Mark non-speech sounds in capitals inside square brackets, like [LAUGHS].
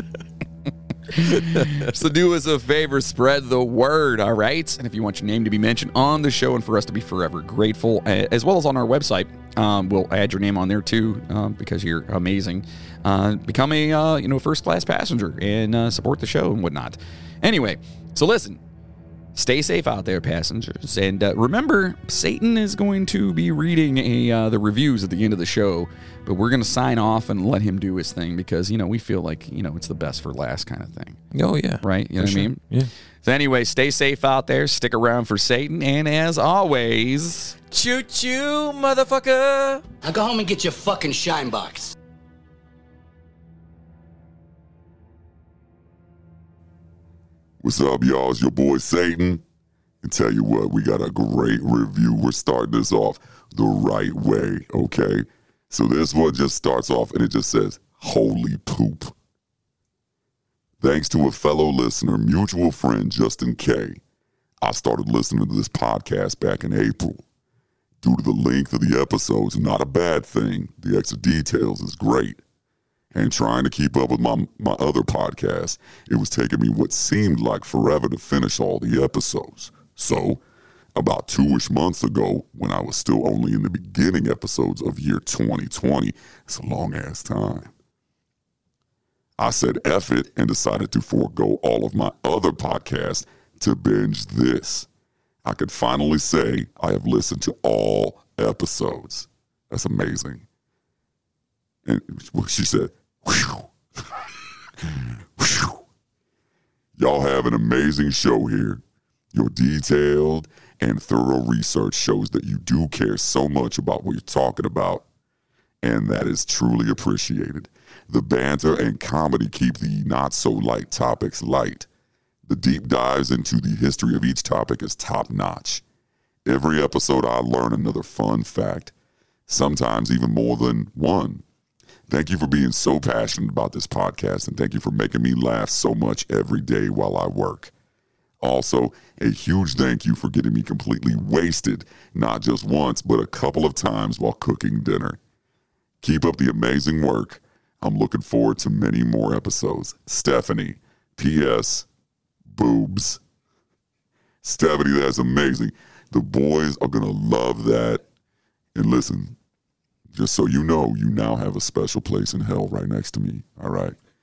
[LAUGHS] So do us a favor, spread the word, all right? And if you want your name to be mentioned on the show and for us to be forever grateful, a- as well as on our website, um, we'll add your name on there too um, because you're amazing. Uh, become a uh, you know first class passenger and uh, support the show and whatnot. Anyway, so listen, stay safe out there, passengers, and uh, remember Satan is going to be reading a uh, the reviews at the end of the show, but we're going to sign off and let him do his thing because you know we feel like you know it's the best for last kind of thing Oh, yeah. right? You know what I mean? Yeah. So anyway, stay safe out there. Stick around for Satan, and as always, Choo choo, motherfucker. Now go home and get your fucking shine box. What's up, y'all? It's your boy Satan. And tell you what, we got a great review. We're starting this off the right way, okay? So this one just starts off and it just says, Holy poop. Thanks to a fellow listener, mutual friend Justin K. I started listening to this podcast back in April. Due to the length of the episodes, not a bad thing. The extra details is great and trying to keep up with my my other podcast, it was taking me what seemed like forever to finish all the episodes. So, about two-ish months ago, when I was still only in the beginning episodes of year 2020, it's a long ass time. I said F it and decided to forego all of my other podcasts to binge this. I could finally say I have listened to all episodes. That's amazing. And well, she said, Whew. Whew. Y'all have an amazing show here. Your detailed and thorough research shows that you do care so much about what you're talking about, and that is truly appreciated. The banter and comedy keep the not so light topics light. The deep dives into the history of each topic is top notch. Every episode, I learn another fun fact, sometimes even more than one. Thank you for being so passionate about this podcast and thank you for making me laugh so much every day while I work. Also, a huge thank you for getting me completely wasted, not just once, but a couple of times while cooking dinner. Keep up the amazing work. I'm looking forward to many more episodes. Stephanie, P.S. Boobs. Stephanie, that's amazing. The boys are going to love that. And listen, just so you know, you now have a special place in hell right next to me. All right.